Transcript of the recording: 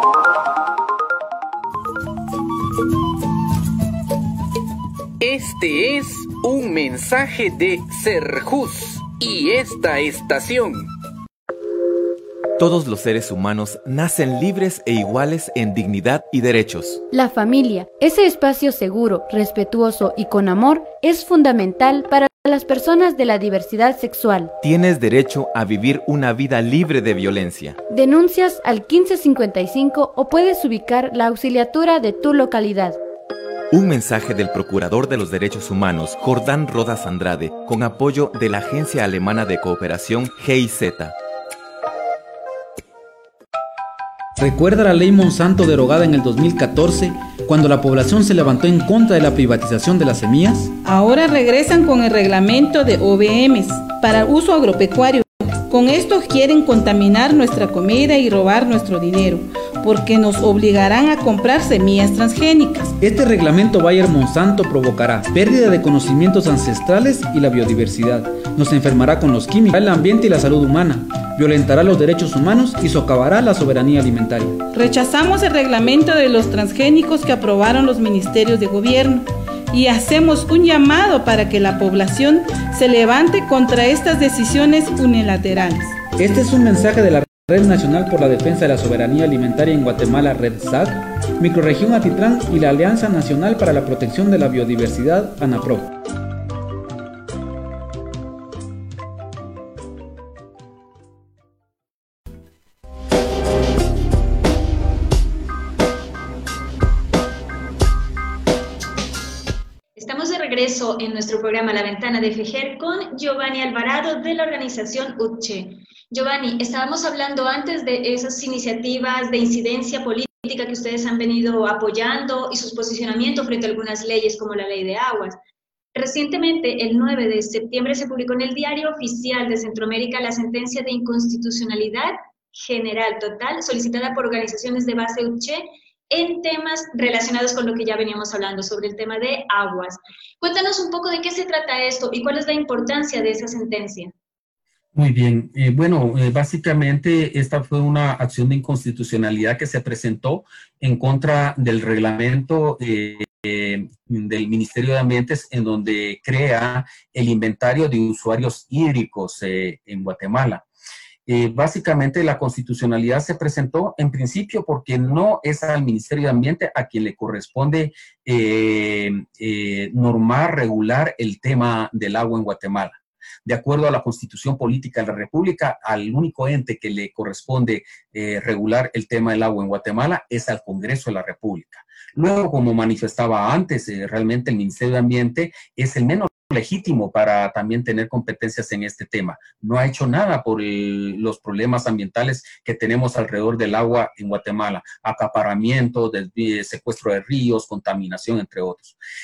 Este es un mensaje de Serjus y esta estación. Todos los seres humanos nacen libres e iguales en dignidad y derechos. La familia, ese espacio seguro, respetuoso y con amor, es fundamental para las personas de la diversidad sexual. Tienes derecho a vivir una vida libre de violencia. Denuncias al 1555 o puedes ubicar la auxiliatura de tu localidad. Un mensaje del Procurador de los Derechos Humanos, Jordán Rodas Andrade, con apoyo de la Agencia Alemana de Cooperación GIZ. ¿Recuerda la ley Monsanto derogada en el 2014 cuando la población se levantó en contra de la privatización de las semillas? Ahora regresan con el reglamento de OBMs para uso agropecuario. Con esto quieren contaminar nuestra comida y robar nuestro dinero porque nos obligarán a comprar semillas transgénicas. Este reglamento Bayer Monsanto provocará pérdida de conocimientos ancestrales y la biodiversidad. Nos enfermará con los químicos, el ambiente y la salud humana. Violentará los derechos humanos y socavará la soberanía alimentaria. Rechazamos el reglamento de los transgénicos que aprobaron los ministerios de gobierno y hacemos un llamado para que la población se levante contra estas decisiones unilaterales. Este es un mensaje de la Red Nacional por la Defensa de la Soberanía Alimentaria en Guatemala, Red SAC, Microregión Atitlán y la Alianza Nacional para la Protección de la Biodiversidad, ANAPRO. Estamos de regreso en nuestro programa La Ventana de Fejer con Giovanni Alvarado de la organización UCHE. Giovanni, estábamos hablando antes de esas iniciativas de incidencia política que ustedes han venido apoyando y sus posicionamientos frente a algunas leyes como la ley de aguas. Recientemente, el 9 de septiembre, se publicó en el Diario Oficial de Centroamérica la sentencia de inconstitucionalidad general total solicitada por organizaciones de base UCHE en temas relacionados con lo que ya veníamos hablando sobre el tema de aguas. Cuéntanos un poco de qué se trata esto y cuál es la importancia de esa sentencia. Muy bien. Eh, bueno, eh, básicamente esta fue una acción de inconstitucionalidad que se presentó en contra del reglamento eh, del Ministerio de Ambientes en donde crea el inventario de usuarios hídricos en Guatemala. básicamente la constitucionalidad se presentó en principio porque no es al Ministerio de Ambiente a quien le corresponde normar, regular el tema del agua en Guatemala de acuerdo a la constitución política de la República, al único ente que le corresponde eh, regular el tema del agua en Guatemala es al Congreso de la República. Luego, como manifestaba antes, eh, realmente el Ministerio de Ambiente es el menos legítimo para también tener competencias en este tema. No ha hecho nada por los problemas ambientales que tenemos alrededor del agua en Guatemala, acaparamiento, secuestro de ríos, contaminación, entre otros.